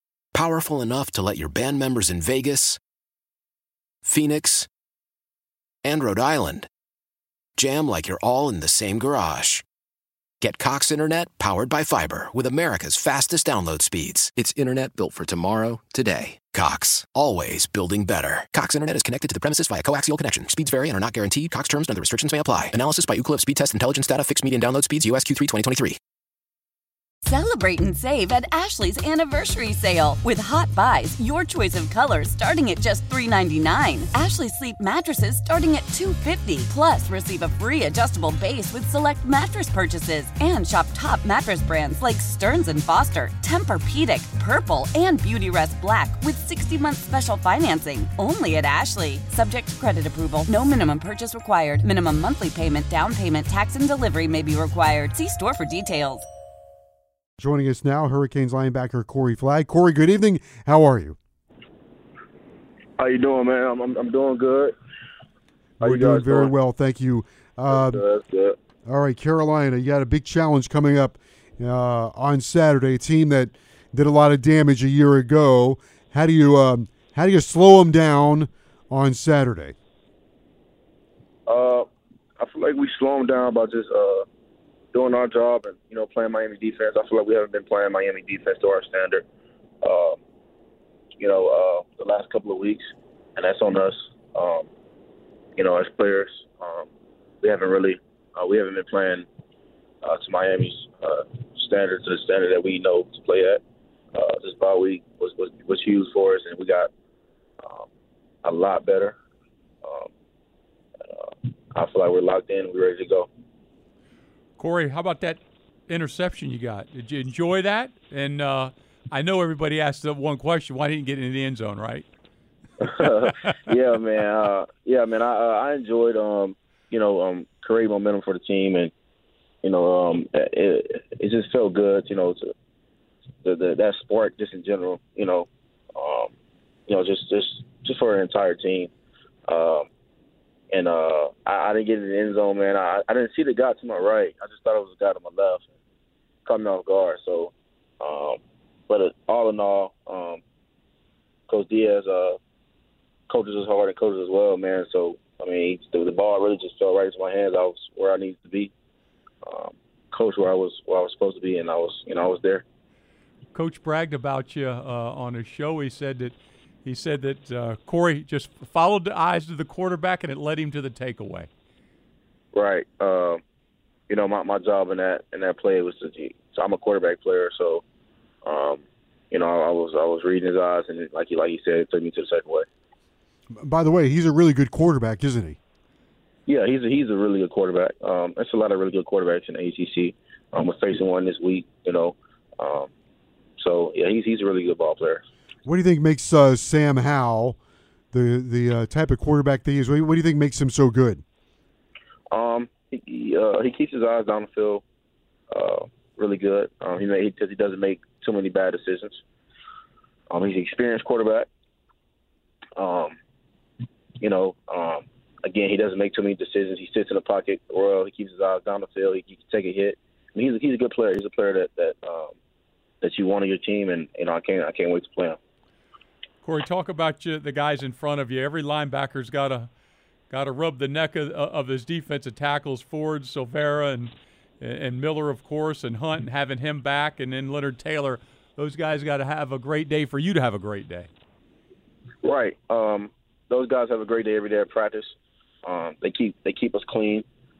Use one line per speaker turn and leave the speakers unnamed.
Powerful enough to let your band members in Vegas, Phoenix, and Rhode Island jam like you're all in the same garage. Get Cox Internet powered by fiber with America's fastest download speeds. It's internet built for tomorrow, today. Cox, always building better. Cox Internet is connected to the premises via coaxial connection. Speeds vary and are not guaranteed. Cox terms and other restrictions may apply. Analysis by Ookla Speed Test Intelligence Data. Fixed median download speeds. USQ3 2023.
Celebrate and save at Ashley's anniversary sale with hot buys, your choice of colors starting at just $3.99. Ashley Sleep mattresses starting at $2.50. Plus, receive a free adjustable base with select mattress purchases and shop top mattress brands like Stearns and Foster, Tempur-Pedic, Purple, and Beautyrest Black with 60-month special financing only at Ashley. Subject to credit approval. No minimum purchase required. Minimum monthly payment, down payment, tax, and delivery may be required. See store for details.
Joining us now, Hurricanes linebacker Corey Flagg. Corey, good evening. How are you?
How you doing, man? I'm I'm, I'm doing good. How
We're
you
doing very
doing?
well, thank you. Uh,
That's good, that's good.
all right, Carolina, you got a big challenge coming up uh, on Saturday. A team that did a lot of damage a year ago. How do you um, how do you slow them down on Saturday?
Uh, I feel like we slow them down by just uh doing our job and you know playing Miami defense. I feel like we haven't been playing Miami defense to our standard. Uh, you know, uh, the last couple of weeks, and that's on us. Um, you know, as players, um, we haven't really uh, we haven't been playing uh, to Miami's uh, standard to the standard that we know to play at. Uh, this bye week was, was was huge for us, and we got um, a lot better. Um, uh, I feel like we're locked in. We're ready to go.
Corey, how about that interception you got? Did you enjoy that? And uh, I know everybody asked the one question: Why didn't you get into the end zone? Right?
yeah, man. Uh, yeah, man. I uh, I enjoyed um you know um momentum for the team and you know um it it just felt good you know to the, the that spark just in general you know um you know just just just for an entire team um and uh I, I didn't get in the end zone man I I didn't see the guy to my right I just thought it was the guy to my left caught me off guard so um but uh, all in all um Coach Diaz uh coaches us hard and coaches as well, man. So I mean, the, the ball really just fell right into my hands. I was where I needed to be, um, coach where I was where I was supposed to be, and I was you know I was there.
Coach bragged about you uh, on his show. He said that he said that uh, Corey just followed the eyes of the quarterback and it led him to the takeaway.
Right. Um, you know, my my job in that in that play was to. So I'm a quarterback player, so um, you know I was I was reading his eyes, and like he like he said, it took me to the second way.
By the way, he's a really good quarterback, isn't he?
Yeah, he's a, he's a really good quarterback. Um, there's a lot of really good quarterbacks in the ACC. Um, we're facing one this week, you know. Um, so yeah, he's he's a really good ball player.
What do you think makes uh, Sam Howell the the uh, type of quarterback that he is? What do you- think makes him so good?
Um, he uh, he keeps his eyes down the field, uh, really good. Um, he because he doesn't make too many bad decisions. Um, he's an experienced quarterback. Um, you know, um, again, he doesn't make too many decisions. He sits in the pocket well. He keeps his eyes down the field. He, he can take a hit. I mean, he's a, he's a good player. He's a player that that um, that you want on your team, and you know, I can't I can't wait to play him.
Corey, talk about you, the guys in front of you. Every linebacker's got to got to rub the neck of, of his defensive tackles. Ford, Silvera, and and Miller, of course, and Hunt, and having him back, and then Leonard Taylor. Those guys got to have a great day for you to have a great day.
Right. Um, those guys have a great day every day at practice. Um, they keep they keep us clean.